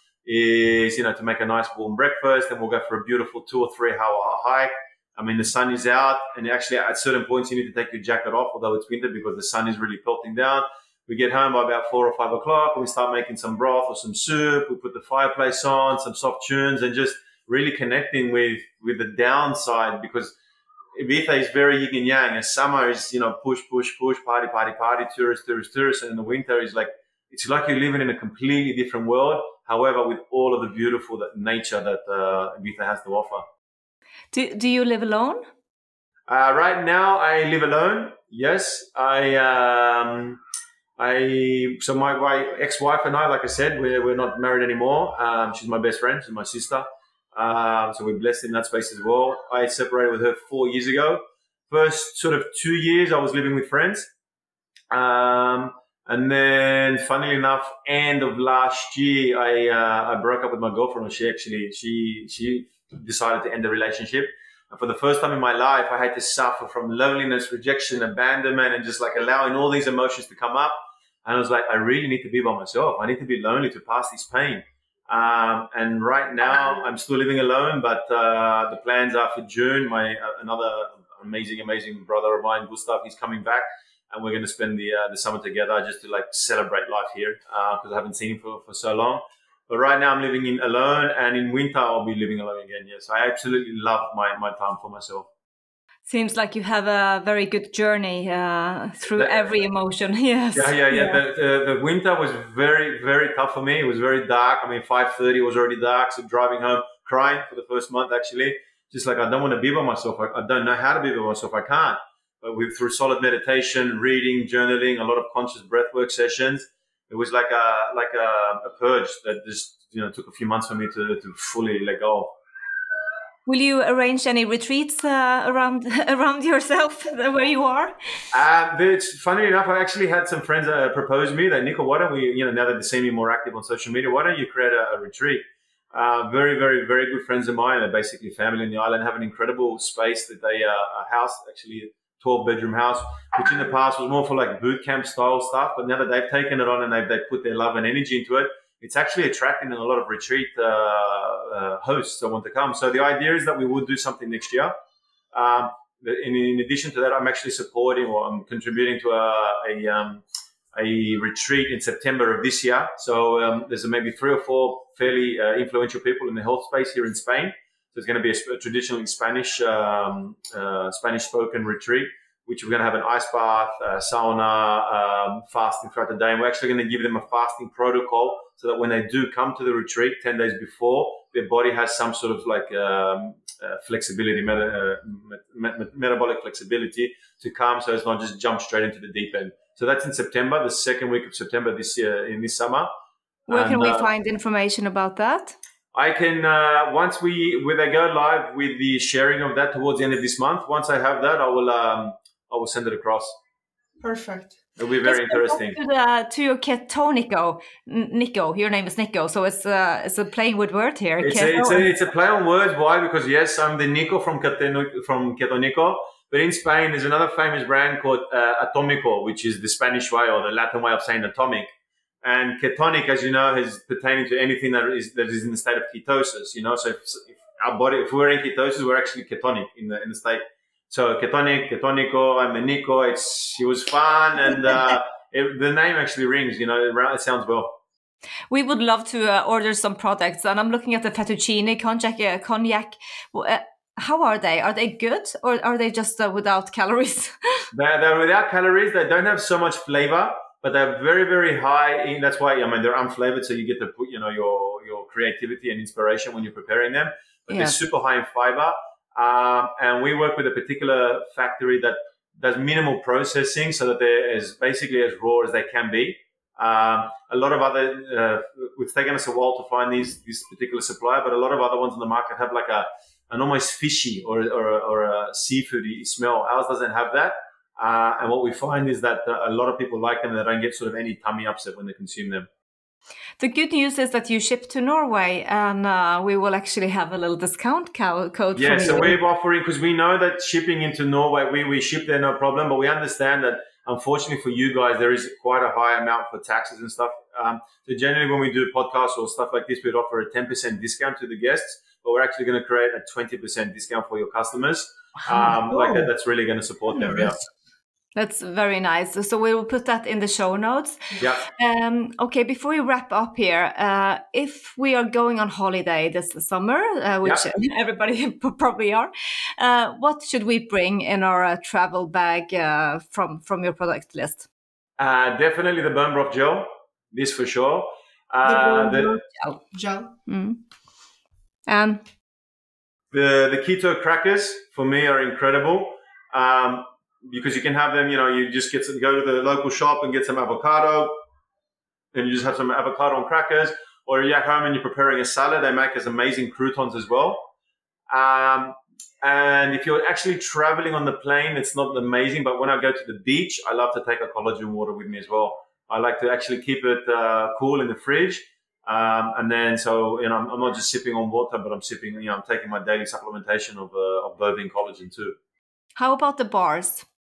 is, you know, to make a nice warm breakfast. Then we'll go for a beautiful two or three hour hike. I mean, the sun is out, and actually, at certain points, you need to take your jacket off, although it's winter, because the sun is really pelting down. We get home by about four or five o'clock, and we start making some broth or some soup. We put the fireplace on, some soft tunes, and just really connecting with with the downside because Ibiza is very yin and yang. And summer is you know push, push, push, party, party, party, tourist, tourist, tourist, and in the winter is like it's like you're living in a completely different world. However, with all of the beautiful that nature that uh, Ibiza has to offer. Do Do you live alone? Uh, right now, I live alone. Yes, I. Um, I so my, ex-wife and I, like I said, we're, we're not married anymore. Um, she's my best friend. She's my sister. Um, so we're blessed in that space as well. I separated with her four years ago. First sort of two years, I was living with friends. Um, and then, funnily enough, end of last year, I uh, I broke up with my girlfriend. She actually she she decided to end the relationship. And for the first time in my life, I had to suffer from loneliness, rejection, abandonment, and just like allowing all these emotions to come up. And I was like, I really need to be by myself. I need to be lonely to pass this pain. Um, and right now, I'm still living alone, but uh, the plans are for June. My uh, another amazing, amazing brother of mine, Gustav, he's coming back, and we're going to spend the uh, the summer together just to like celebrate life here because uh, I haven't seen him for, for so long. But right now, I'm living in alone, and in winter, I'll be living alone again. Yes, I absolutely love my my time for myself. Seems like you have a very good journey uh, through the, every emotion. Yes. Yeah, yeah, yeah. yeah. The, the, the, winter was very, very tough for me. It was very dark. I mean, five thirty was already dark. So driving home, crying for the first month actually. Just like I don't want to be by myself. I, I don't know how to be by myself. I can't. But with through solid meditation, reading, journaling, a lot of conscious breathwork sessions, it was like a like a, a purge that just you know took a few months for me to to fully let go. Will you arrange any retreats uh, around around yourself where you are? Um, it's funny enough. I actually had some friends uh, propose me that Nico, why don't we, you know, now that they see me more active on social media, why don't you create a, a retreat? Uh, very, very, very good friends of mine. They're basically family in the island. Have an incredible space that they uh, a house actually. a 12 bedroom house, which in the past was more for like boot camp style stuff. But now that they've taken it on and they've, they've put their love and energy into it, it's actually attracting a lot of retreat uh, uh, hosts that want to come. So the idea is that we would do something next year. Um, in, in, addition to that, I'm actually supporting or I'm contributing to a, a, um, a retreat in September of this year. So um, there's maybe three or four fairly uh, influential people in the health space here in Spain. So it's going to be a, a traditionally Spanish um, uh, Spanish spoken retreat which we're going to have an ice bath, sauna, um, fasting throughout the day. And we're actually going to give them a fasting protocol so that when they do come to the retreat 10 days before, their body has some sort of like um, uh, flexibility, meta, uh, metabolic flexibility to come so it's not just jump straight into the deep end. So that's in September, the second week of September this year, in this summer. Where and, can we uh, find information about that? I can uh, once we when I go live with the sharing of that towards the end of this month. Once I have that, I will um, I will send it across. Perfect. It'll be very interesting. To, the, to your ketonico, Nico. Your name is Nico, so it's uh, it's a playing with word here. It's a, it's, a, it's a play on words. Why? Because yes, I'm the Nico from from Ketonico, but in Spain there's another famous brand called uh, Atomico, which is the Spanish way or the Latin way of saying atomic. And ketonic, as you know, is pertaining to anything that is that is in the state of ketosis. You know, so if, if our body, if we're in ketosis, we're actually ketonic in the in the state so Ketonic, Ketonico, I'm a Nico. It's it was fun, and uh, it, the name actually rings. You know, it, it sounds well. We would love to uh, order some products, and I'm looking at the fettuccine konjac. Uh, konjac. Uh, how are they? Are they good, or are they just uh, without calories? they're, they're without calories. They don't have so much flavor, but they're very, very high. In, that's why I mean they're unflavored, so you get to put you know your your creativity and inspiration when you're preparing them. But yeah. they're super high in fiber um, and we work with a particular factory that does minimal processing so that they're as basically as raw as they can be. Um, a lot of other, uh, it's taken us a while to find these, this particular supplier, but a lot of other ones on the market have like a, an almost fishy or, or, or a seafoody smell. Ours doesn't have that. Uh, and what we find is that uh, a lot of people like them. They don't get sort of any tummy upset when they consume them. The good news is that you ship to Norway, and uh, we will actually have a little discount code. Yeah, so we're offering because we know that shipping into Norway, we, we ship there no problem, but we understand that unfortunately for you guys, there is quite a high amount for taxes and stuff. Um, so generally, when we do podcasts or stuff like this, we'd offer a ten percent discount to the guests, but we're actually going to create a twenty percent discount for your customers. Um, oh. Like that, that's really going to support them. Yeah. That's very nice. So we will put that in the show notes. Yeah. Um, okay, before we wrap up here, uh, if we are going on holiday this summer, uh, which Yeah. everybody probably are, uh, what should we bring in our uh, travel bag uh, from from your product list? Uh, definitely the bone broth gel. This for sure. Uh, the, Gel. Mm. And the the keto crackers for me are incredible um, because you can have them. You know, you just get some, go to the local shop and get some avocado, and you just have some avocado on crackers. Or you're at home and you're preparing a salad. They make us amazing croutons as well. Um, and if you're actually traveling on the plane, it's not amazing. But when I go to the beach, I love to take a collagen water with me as well. I like to actually keep it uh, cool in the fridge. Um, and then, so, you know, I'm, I'm not just sipping on water, but I'm sipping, you know, I'm taking my daily supplementation of, uh, of bovine collagen too. How about the bars?